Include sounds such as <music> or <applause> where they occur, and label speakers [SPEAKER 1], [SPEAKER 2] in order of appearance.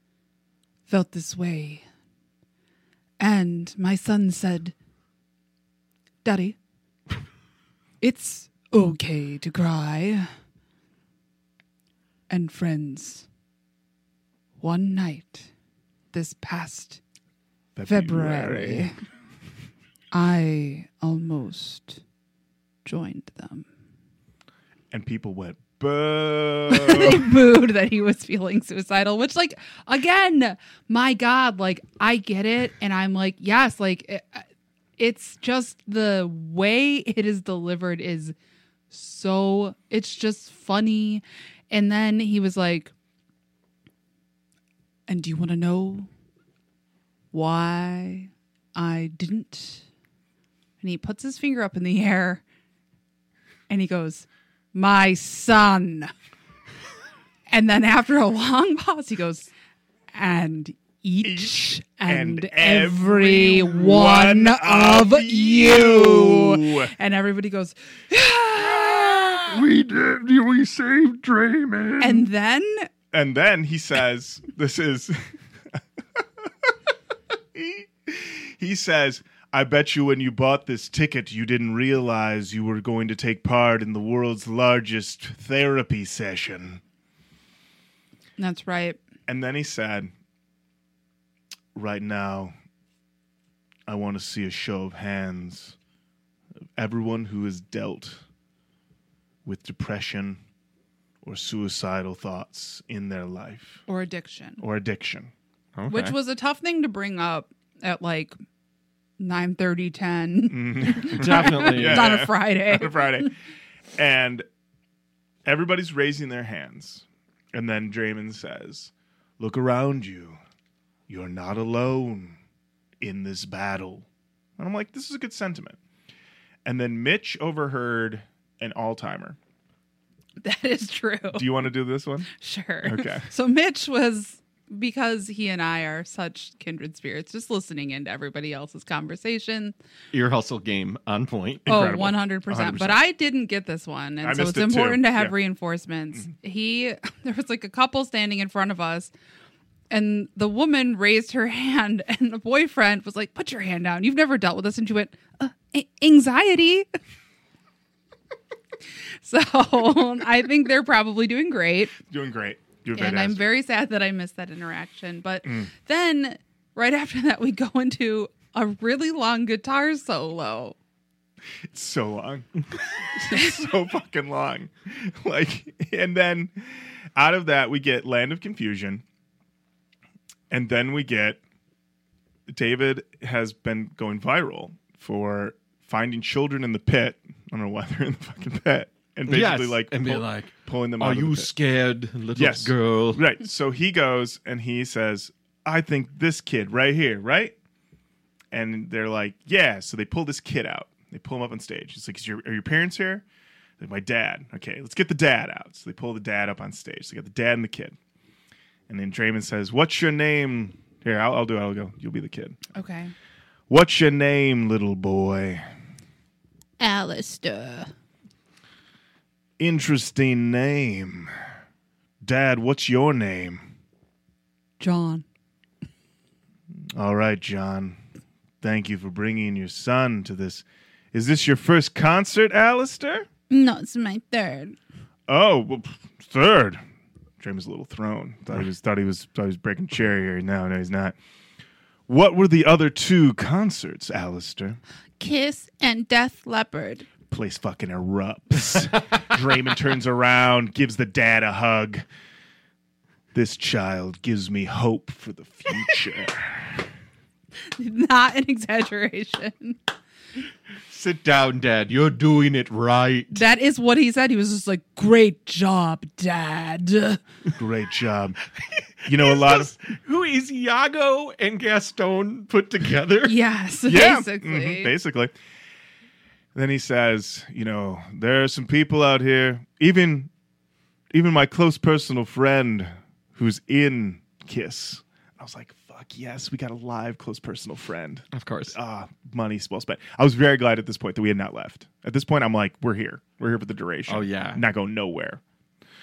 [SPEAKER 1] felt this way. And my son said, Daddy, it's okay to cry. And friends, one night this past
[SPEAKER 2] That'd be
[SPEAKER 1] February, I almost joined them.
[SPEAKER 2] and people went boo.
[SPEAKER 1] <laughs> they booed that he was feeling suicidal, which, like, again, my God, like, I get it. And I'm like, yes, like, it, uh, it's just the way it is delivered is so, it's just funny. And then he was like, And do you want to know why I didn't? And he puts his finger up in the air and he goes, My son. and then after a long <laughs> pause, he goes, And each and, every one of you. And everybody goes,
[SPEAKER 3] We did. We saved Draymond.
[SPEAKER 1] And then
[SPEAKER 2] And then he says, <laughs> This is. he, he says, I bet you when you bought this ticket, you didn't realize you were going to take part in the world's largest therapy session.
[SPEAKER 1] that's right.
[SPEAKER 2] And then he said, Right now, I want to see a show of hands of everyone who has dealt with depression or suicidal thoughts in their life
[SPEAKER 1] Or addiction.
[SPEAKER 2] or addiction.
[SPEAKER 3] Okay.
[SPEAKER 1] Which was a tough thing to bring up at like 9 30, 10
[SPEAKER 3] <laughs> definitely.
[SPEAKER 2] Yeah.
[SPEAKER 1] on a Friday.
[SPEAKER 2] <laughs>
[SPEAKER 1] <laughs>
[SPEAKER 2] on Friday. And everybody's raising their hands. And then Draymond says, Look around you. You're not alone in this battle. And I'm like, This is a good sentiment. And then Mitch overheard an all timer.
[SPEAKER 1] That is true.
[SPEAKER 2] Do you want to do this one?
[SPEAKER 1] Sure.
[SPEAKER 2] Okay.
[SPEAKER 1] <laughs> So Mitch was because he and I are such kindred spirits, just listening into everybody else's conversation.
[SPEAKER 3] Ear hustle game on point.
[SPEAKER 1] Oh,
[SPEAKER 2] Incredible.
[SPEAKER 1] 100%.
[SPEAKER 2] 100%.
[SPEAKER 1] But I didn't get this one. And
[SPEAKER 2] I
[SPEAKER 1] so
[SPEAKER 2] missed
[SPEAKER 1] it's
[SPEAKER 2] it too.
[SPEAKER 1] important to have
[SPEAKER 2] Yeah. Mm-hmm.
[SPEAKER 1] reinforcements. He, <laughs> there was like a couple standing in front of us. And the woman raised her <laughs> hand, and the boyfriend was like, Put your hand down. You've never dealt with this. And she went, uh, a- Anxiety. <laughs> so <laughs> I think they're probably doing great
[SPEAKER 2] Doing great. Mm. Doing
[SPEAKER 1] and I'm
[SPEAKER 2] fantastic.
[SPEAKER 1] very sad that I missed that interaction. But then right after that, we go into a really long guitar solo.
[SPEAKER 2] It's <laughs> so long. it's so fucking long. <laughs> Like, and then out of that, we get Land of Confusion. And then we get David has been going viral for finding children in the pit. I don't know why they're in the fucking pit. And basically, like,
[SPEAKER 3] and be
[SPEAKER 2] pull-
[SPEAKER 3] like,
[SPEAKER 2] pulling them out
[SPEAKER 3] "Are
[SPEAKER 2] of the
[SPEAKER 3] you
[SPEAKER 2] pit.
[SPEAKER 3] scared, little
[SPEAKER 2] Yes.
[SPEAKER 3] girl?"
[SPEAKER 2] Right. So he goes and he says, I think this kid right here, right? And they're like, Yeah. So they pull this kid out. They pull him up on stage. It's like, Is your, Are your parents here? They're like, My dad. Okay, let's get the dad out. So they pull the dad up on stage. So they got the dad and the kid. And then Draymond says, What's your name? Here, I'll, I'll do it. I'll go. You'll be the kid.
[SPEAKER 1] Okay.
[SPEAKER 2] What's your name, little boy?
[SPEAKER 1] Alistair.
[SPEAKER 2] Interesting name. Dad, what's your name?
[SPEAKER 1] John.
[SPEAKER 2] All right, John. Thank you for bringing your son to this. Is this your first concert, Alistair?
[SPEAKER 1] Mm, No, it's my third.
[SPEAKER 2] Oh, well, pff, third. Draymond's a little thrown. Thought he was thought he was thought he was breaking cherry here. No, no, he's not. What were the other two concerts, Alistair?
[SPEAKER 1] Kiss and Death Leopard. <laughs>
[SPEAKER 2] Place fucking erupts. Draymond turns around, gives the dad a hug. This child gives me hope for the future.
[SPEAKER 1] Not an exaggeration.
[SPEAKER 3] Sit down, Dad. You're doing it right.
[SPEAKER 1] That is what he said. He was just like, Great job, Dad.
[SPEAKER 2] Great job. You know, a lot of
[SPEAKER 3] Who is Iago and Gaston put together?
[SPEAKER 2] <laughs>
[SPEAKER 1] Yes,
[SPEAKER 2] yeah,
[SPEAKER 1] basically.
[SPEAKER 2] Mhm, basically. Then he says, you know, there are some people out here, even even my close personal friend who's in Kiss. I was like, fuck yes, we got a live close personal friend.
[SPEAKER 3] Of course.
[SPEAKER 2] Ah, money well spent. I was very glad at this point that we had not left. At this point, I'm like, we're here. We're here for the duration.
[SPEAKER 3] Oh, yeah.
[SPEAKER 2] Not going nowhere.